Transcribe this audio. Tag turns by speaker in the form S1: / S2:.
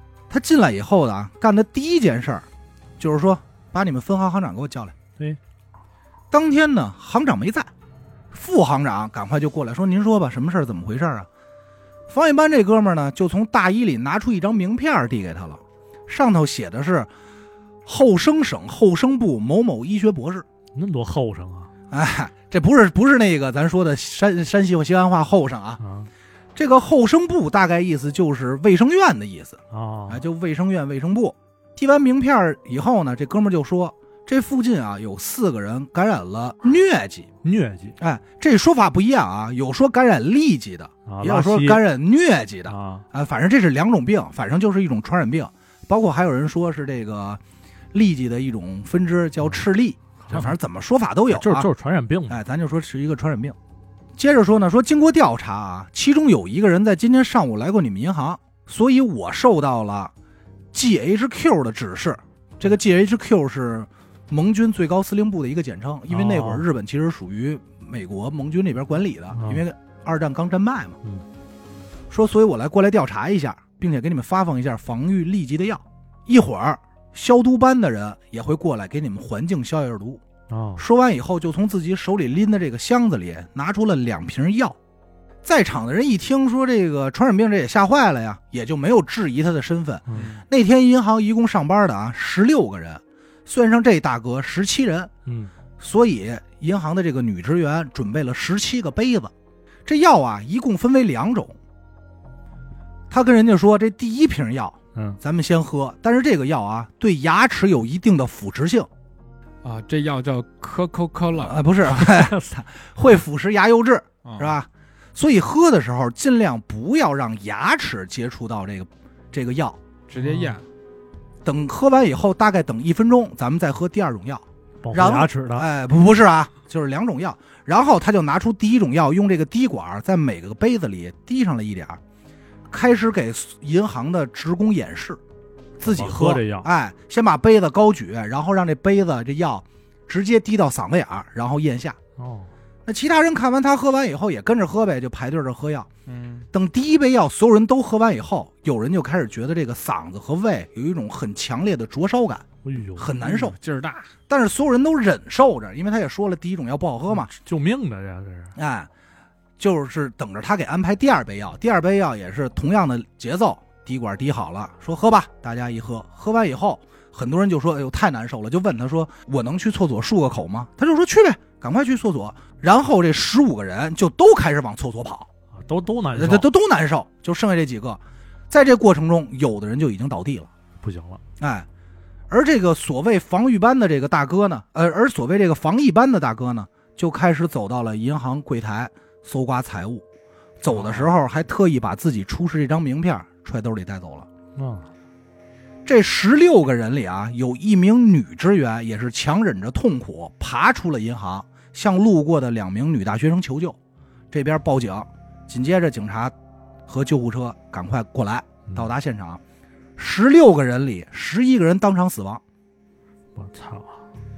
S1: 他进来以后呢，干的第一件事儿就是说，把你们分行行长给我叫来。
S2: 对，
S1: 当天呢，行长没在，副行长赶快就过来说：“您说吧，什么事儿？怎么回事儿啊？”防疫班这哥们儿呢，就从大衣里拿出一张名片儿递给他了，上头写的是后生省后生部某某医学博士。
S2: 那么多后生啊
S1: 哎，这不是不是那个咱说的山山西或西安话后生啊，
S2: 啊
S1: 这个后生部大概意思就是卫生院的意思，
S2: 啊
S1: 哎，就卫生院卫生部。递完名片儿以后呢，这哥们儿就说，这附近啊有四个人感染了疟疾。
S2: 疟疾
S1: 哎，这说法不一样啊，有说感染痢疾的，
S2: 啊，
S1: 也有说
S2: 拉稀
S1: 感染疟疾的。
S2: 啊
S1: 啊，反正这是两种病，反正就是一种传染病，包括还有人说是这个痢疾的一种分支叫赤痢，这反正怎么说法都有、啊，
S2: 哎就是就是传染病嘛。
S1: 哎，咱就说是一个传染病。接着说呢，说经过调查啊，其中有一个人在今天上午来过你们银行，所以我受到了 GHQ 的指示。这个 GHQ 是盟军最高司令部的一个简称，因为那会儿
S2: 哦
S1: 日本其实属于美国盟军那边管理的，
S2: 哦
S1: 因为二战刚战败嘛。
S2: 嗯
S1: 说，所以我来过来调查一下，并且给你们发放一下防御痢疾的药。一会儿消毒班的人也会过来给你们环境消消毒。
S2: 啊
S1: 说完以后，就从自己手里拎的这个箱子里拿出了两瓶药。在场的人一听说这个传染病，这也吓坏了呀，也就没有质疑他的身份。
S2: 嗯
S1: 那天银行一共上班的啊，十六个人，算上这大哥十七人，
S2: 嗯
S1: 所以银行的这个女职员准备了十七个杯子。这药啊，一共分为两种。他跟人家说，这第一瓶药
S2: 嗯
S1: 咱们先喝，但是这个药啊，对牙齿有一定的腐蚀性。
S3: 啊，这药叫可口可乐，
S1: 啊，不是，会腐蚀牙釉质，
S3: 啊
S1: 是？吧？所以喝的时候尽量不要让牙齿接触到这个这个药。
S3: 直接咽，
S1: 等喝完以后，大概等一分钟，咱们再喝第二种药。
S2: 保护
S1: 然后
S2: 牙齿的
S1: 哎，不不是啊，就是两种药。然后他就拿出第一种药，用这个滴管儿在每个杯子里滴上了一点儿，开始给银行的职工演示，自己
S2: 我
S1: 喝
S2: 喝这药
S1: 哎，先把杯子高举，然后让这杯子这药直接滴到嗓子眼儿，然后咽下。
S2: 哦，
S1: 那其他人看完他喝完以后也跟着喝呗，就排队着喝药。
S3: 嗯
S1: 等第一杯药所有人都喝完以后，有人就开始觉得这个嗓子和胃有一种很强烈的灼烧感，
S2: 哎呦，
S1: 很难受
S3: 嗯。劲儿大，
S1: 但是所有人都忍受着，因为他也说了第一种药不好喝嘛，
S2: 救命的呀，这是
S1: 哎，就是等着他给安排第二杯药。第二杯药也是同样的节奏，滴管滴好了，说喝吧，大家一喝，喝完以后，很多人就说：“哎呦，太难受了。”就问他说：“我能去厕所漱个口吗？”他就说：“去呗，赶快去厕所。”然后这十五个人就都开始往厕所跑。
S2: 啊都都难
S1: 这
S2: 受，
S1: 这都都难受，就剩下这几个。在这过程中，有的人就已经倒地了。
S2: 不行了，
S1: 哎，而这个所谓防御班的这个大哥呢，呃，而所谓这个防疫班的大哥呢，就开始走到了银行柜台搜刮财物，走的时候还特意把自己出示这张名片揣兜里带走了。
S2: 嗯，
S1: 这十六个人里啊，有一名女职员也是强忍着痛苦爬出了银行，向路过的两名女大学生求救。这边报警，紧接着警察和救护车赶快过来，
S2: 嗯
S1: 到达现场。十六个人里，十一个人当场死亡，
S2: 我操，